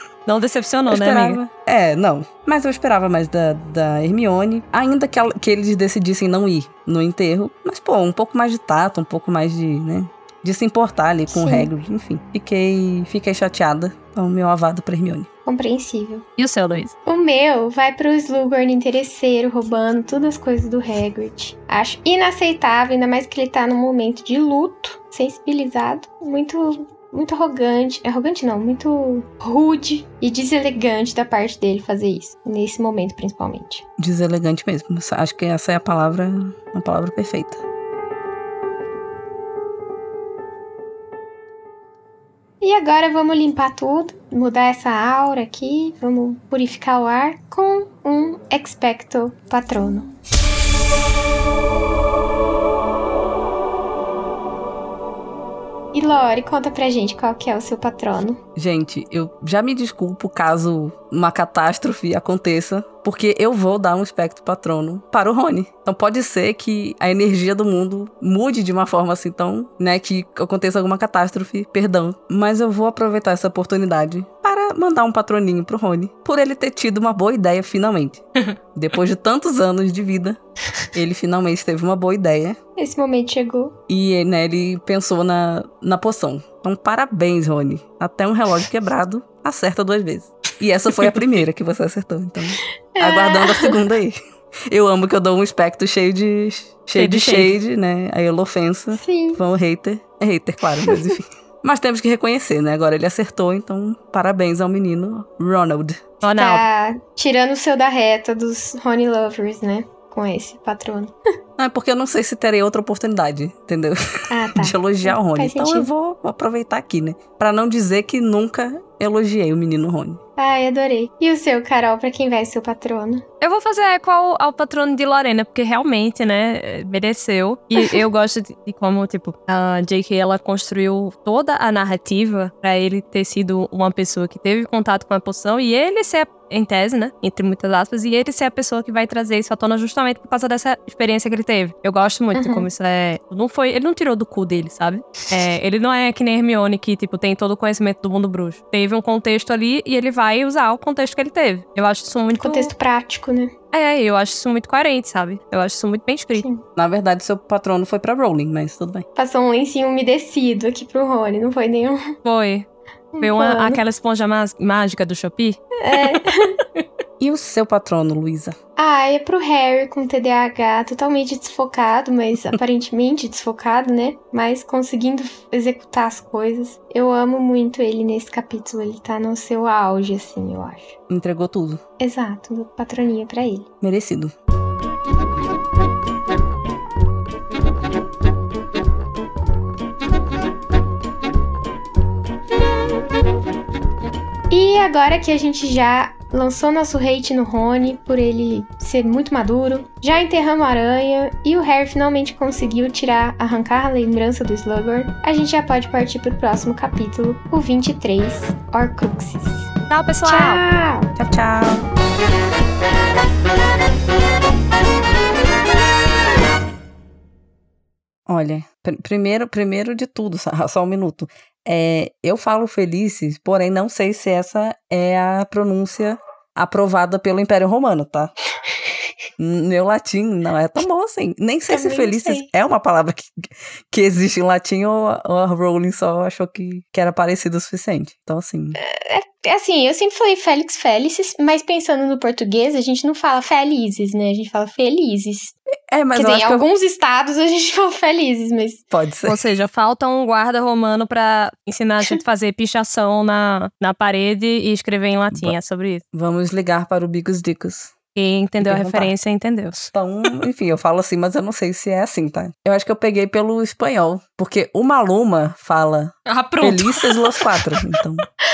Não decepcionou, eu né, esperava. amiga? É, não. Mas eu esperava mais da, da Hermione. Ainda que, ela- que eles decidissem não ir no enterro. Mas, pô, um pouco mais de tato, um pouco mais de, né? De se importar ali com o. Hagrid, enfim. Fiquei, fiquei chateada. Então, meu avado pra Hermione. Compreensível. E o seu, Luiz? O meu vai pro Slughorn interesseiro, roubando todas as coisas do Hagrid. Acho inaceitável, ainda mais que ele tá num momento de luto, sensibilizado, muito muito arrogante, arrogante não, muito rude e deselegante da parte dele fazer isso, nesse momento principalmente. Deselegante mesmo. Acho que essa é a palavra, a palavra perfeita. E agora vamos limpar tudo, mudar essa aura aqui, vamos purificar o ar com um Expecto Patrono. E Lori, conta pra gente qual que é o seu patrono. Gente, eu já me desculpo caso uma catástrofe aconteça, porque eu vou dar um espectro patrono para o Rony. Então pode ser que a energia do mundo mude de uma forma assim tão, né, que aconteça alguma catástrofe, perdão. Mas eu vou aproveitar essa oportunidade para mandar um patroninho pro Rony, por ele ter tido uma boa ideia finalmente. Depois de tantos anos de vida, ele finalmente teve uma boa ideia Esse momento chegou. e né, ele pensou na, na poção. Então, parabéns, Rony. Até um relógio quebrado acerta duas vezes. E essa foi a primeira que você acertou. Então, aguardando a segunda aí. Eu amo que eu dou um espectro cheio de. Cheio, de, shade, shade. né? A ele ofensa. Sim. Um hater. É hater, claro, mas enfim. mas temos que reconhecer, né? Agora ele acertou, então parabéns ao menino Ronald. Ronaldo. Tá tirando o seu da reta dos Honey Lovers, né? Com esse patrono. Não, é porque eu não sei se terei outra oportunidade, entendeu? Ah, tá. De elogiar o Rony. Então eu vou aproveitar aqui, né? Pra não dizer que nunca elogiei o menino Rony. Ai, adorei. E o seu, Carol, pra quem vai ser o patrono? Eu vou fazer eco ao, ao patrono de Lorena, porque realmente, né, mereceu. E eu gosto de, de como, tipo, a J.K. ela construiu toda a narrativa pra ele ter sido uma pessoa que teve contato com a poção e ele ser, em tese, né, entre muitas aspas, e ele ser a pessoa que vai trazer isso à tona justamente por causa dessa experiência que ele teve. Eu gosto muito de Uhum. como isso é. Não foi. Ele não tirou do cu dele, sabe? É, ele não é que nem Hermione, que, tipo, tem todo o conhecimento do mundo bruxo. Teve um contexto ali e ele vai usar o contexto que ele teve. Eu acho isso muito. Contexto prático, né? É, eu acho isso muito coerente, sabe? Eu acho isso muito bem escrito. Sim. Na verdade, seu patrono foi pra Rowling, mas tudo bem. Passou um lencinho umedecido aqui pro Rony, não foi nenhum. Foi. um Foi uma, aquela esponja mágica do Shopee. É. E o seu patrono, Luísa? Ah, é pro Harry com TDAH totalmente desfocado, mas aparentemente desfocado, né? Mas conseguindo executar as coisas. Eu amo muito ele nesse capítulo. Ele tá no seu auge, assim, eu acho. Entregou tudo. Exato, patroninha pra ele. Merecido. E agora que a gente já lançou nosso hate no Rony por ele ser muito maduro, já enterramos a aranha e o Harry finalmente conseguiu tirar, arrancar a lembrança do Slughorn, a gente já pode partir pro próximo capítulo, o 23, Horcruxes. Tchau, pessoal! Tchau! Tchau, tchau. Olha, pr- primeiro, primeiro de tudo, só, só um minuto. É, eu falo Felices, porém não sei se essa é a pronúncia aprovada pelo Império Romano, tá? Meu latim não é tão bom assim. Nem sei se Também não Felices sei. é uma palavra que, que existe em latim ou, a- ou a Rowling só achou que, que era parecido o suficiente. Então, assim, É Assim, eu sempre falei Félix Felices, mas pensando no português, a gente não fala felizes, né? A gente fala felizes. É, mas Quer dizer, em que eu- alguns estados a gente fala felizes, mas pode ser. Ou seja, falta um guarda romano pra ensinar a gente a fazer pichação na, na parede e escrever em latim. É sobre isso. Vamos ligar para o Bigos Dicos. Quem entendeu a referência, entendeu. Então, enfim, eu falo assim, mas eu não sei se é assim, tá? Eu acho que eu peguei pelo espanhol, porque o Maluma fala Ah, pronto. Felices los quatro. Então,